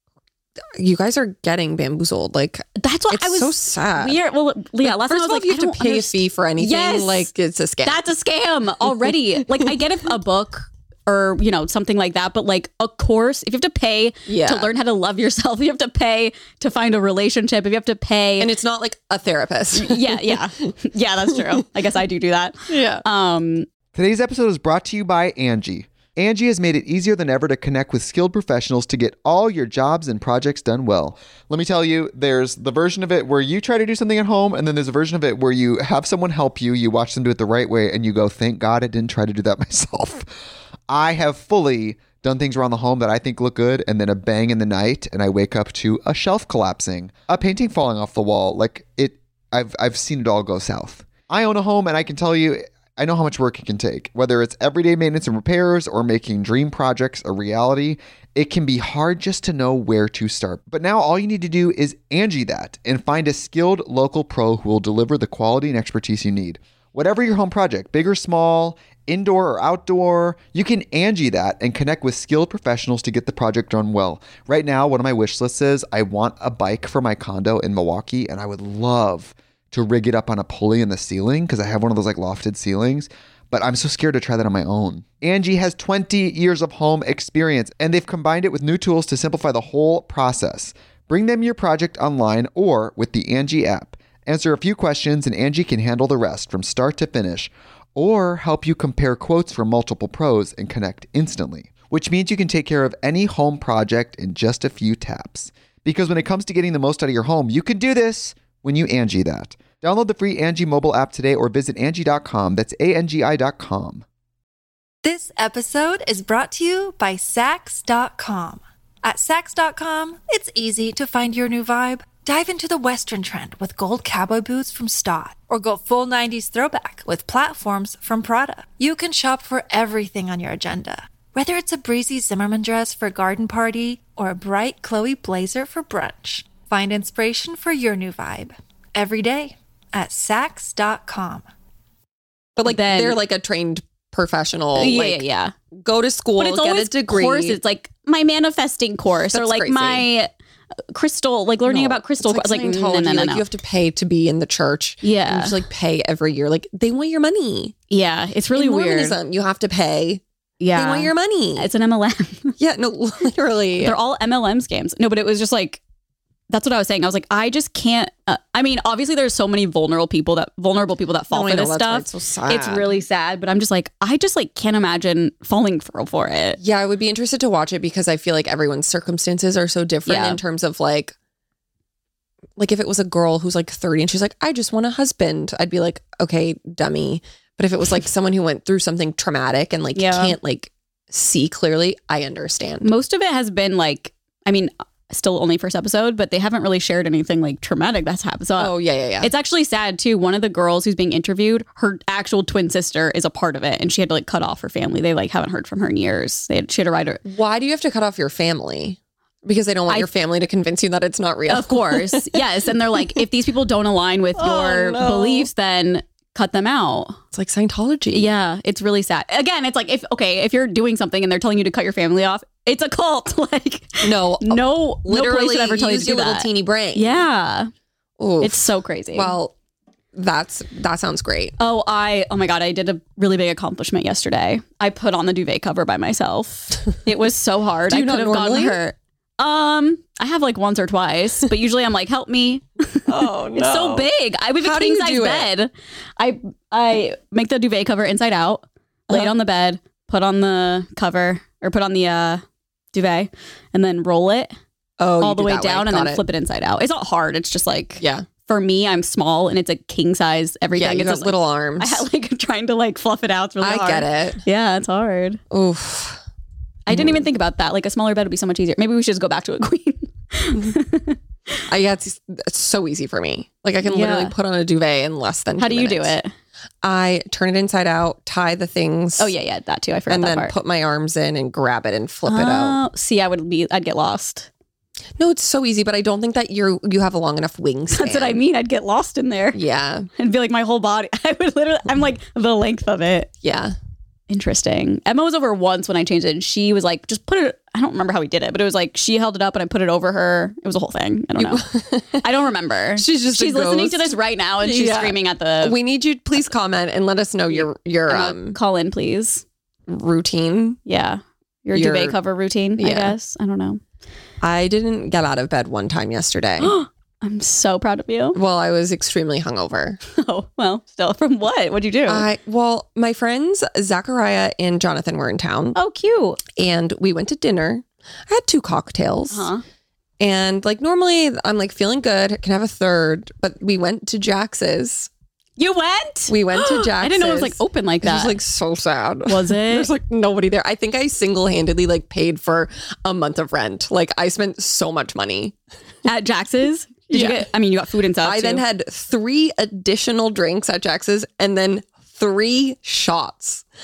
you guys are getting bamboozled. Like That's what it's I was. so sad. Weird. Well, yeah. last First time of I was all, like, if you have I to don't pay understand- a fee for anything, Yes. like it's a scam. That's a scam already. like I get if a book or you know something like that, but like a course, if you have to pay Yeah. to learn how to love yourself, if you have to pay to find a relationship, if you have to pay and it's not like a therapist. yeah, yeah, yeah. That's true. I guess I do do that. yeah. Um, Today's episode is brought to you by Angie. Angie has made it easier than ever to connect with skilled professionals to get all your jobs and projects done well. Let me tell you, there's the version of it where you try to do something at home, and then there's a version of it where you have someone help you, you watch them do it the right way, and you go, thank God I didn't try to do that myself. I have fully done things around the home that I think look good, and then a bang in the night, and I wake up to a shelf collapsing, a painting falling off the wall. Like it, I've I've seen it all go south. I own a home and I can tell you I know how much work it can take. Whether it's everyday maintenance and repairs or making dream projects a reality, it can be hard just to know where to start. But now all you need to do is Angie that and find a skilled local pro who will deliver the quality and expertise you need. Whatever your home project, big or small, indoor or outdoor, you can Angie that and connect with skilled professionals to get the project done well. Right now, one of my wish lists is I want a bike for my condo in Milwaukee, and I would love to rig it up on a pulley in the ceiling because I have one of those like lofted ceilings. But I'm so scared to try that on my own. Angie has 20 years of home experience, and they've combined it with new tools to simplify the whole process. Bring them your project online or with the Angie app. Answer a few questions, and Angie can handle the rest from start to finish, or help you compare quotes from multiple pros and connect instantly, which means you can take care of any home project in just a few taps. Because when it comes to getting the most out of your home, you can do this when you Angie that. Download the free Angie mobile app today or visit Angie.com. That's A-N-G-I dot com. This episode is brought to you by Sax.com. At Sax.com, it's easy to find your new vibe. Dive into the Western trend with gold cowboy boots from Stott, or go full 90s throwback with platforms from Prada. You can shop for everything on your agenda, whether it's a breezy Zimmerman dress for a garden party or a bright Chloe blazer for brunch. Find inspiration for your new vibe every day at Sax.com. But like Then- they're like a trained professional. yeah, like, yeah, yeah. Go to school, But it's get always a degree. course. It's like my manifesting course or That's like crazy. my crystal, like learning No, about crystal. It's like, course. like no, Scientology, no, no, like, no. you have to pay to be in the church. Yeah. You have to like pay every year. Like they want your money. yeah, it's really in weird. Mormonism, you have to pay. Yeah. They want your money. It's an MLM. yeah, no, literally. They're all MLM scams. No, but it was just like that's what I was saying. I was like, I just can't. Uh, I mean, obviously, there's so many vulnerable people that vulnerable people that fall Oh, I for know, this that's why stuff. it's so sad. It's really sad, but I'm just like, I just like can't imagine falling for for it. Yeah, I would be interested to watch it because I feel like everyone's circumstances are so different Yeah. in terms of like like if it was a girl who's like 30 and she's like, I just want a husband, I'd be like, okay, dummy. But if it was like someone who went through something traumatic and like Yeah. can't like see clearly, I understand. Most of it has been like, I mean, still only first episode, but they haven't really shared anything like traumatic that's happened. So oh yeah, yeah, yeah. It's actually sad too. One of the girls who's being interviewed, her actual twin sister is a part of it, and she had to like cut off her family. They like haven't heard from her in years. They had, she had to write her. Why do you have to cut off your family? Because they don't want I- your family to convince you that it's not real. Of course, yes. And they're like, if these people don't align with your Oh, no. beliefs, then cut them out. It's like Scientology. Yeah, it's really sad. Again, it's like if okay, if you're doing something and they're telling you to cut your family off, it's a cult. like No, no, no literally place should ever tell you to use do your little that. teeny brain. yeah, Oof. it's so crazy. well, that's that sounds great. Oh, I oh my god, I did a really big accomplishment yesterday. I put on the duvet cover by myself. It was so hard. Do you I not could have gotten normally? hurt. Um, I have like once or twice, but usually I'm like, help me. Oh It's so big. I we have How a do king you size do it? bed. I I make the duvet cover inside out, lay it Uh-huh. on the bed, put on the cover or put on the uh duvet, and then roll it Oh, all the way down and then flip. flip it inside out. It's not hard. It's just like Yeah. for me, I'm small and it's a king size everything. Yeah, you it's got just, like, little arms. I had like trying to like fluff it out. It's really I hard. get it. Yeah, it's hard. Oof. I didn't Mm. even think about that. Like a smaller bed would be so much easier. Maybe we should just go back to a queen. I yeah, it's, it's so easy for me. Like I can literally Yeah. put on a duvet in less than How two do you do minutes. it? I turn it inside out, tie the things. Oh yeah, yeah, that too. I forgot And that then part. put my arms in and grab it and flip it out. Oh, See, I would be. I'd get lost. No, it's so easy, but I don't think that you're you have a long enough wingspan. That's what I mean. I'd get lost in there Yeah, and be like my whole body. I would literally. I'm like the length of it. yeah. Interesting. Emma was over once when I changed it, and she was like, "Just put it." I don't remember how we did it, but it was like she held it up and I put it over her. It was a whole thing. I don't know. I don't remember. She's just a she's listening ghost. to this right now, and she's Yeah. screaming at the. We need you. Please comment and let us know your your Emma, um call in, please. routine. Yeah. Your, Your- duvet cover routine, I Yeah. guess. I don't know. I didn't get out of bed one time yesterday. I'm so proud of you. well, I was extremely hungover. Oh, well, still from what? What'd you do? I well, my friends Zachariah and Jonathan were in town. oh, cute. and we went to dinner. I had two cocktails. Uh-huh. And like normally I'm like feeling good, I can have a third, but we went to Jax's. You went? We went to Jax's. I didn't know it was like open like It that. was like so sad. Was There's it? like nobody there. I think I single-handedly like paid for a month of rent. Like I spent so much money. at Jax's? Did Yeah. you get, I mean, you got food and stuff. I then too. had three additional drinks at Jax's and then three shots.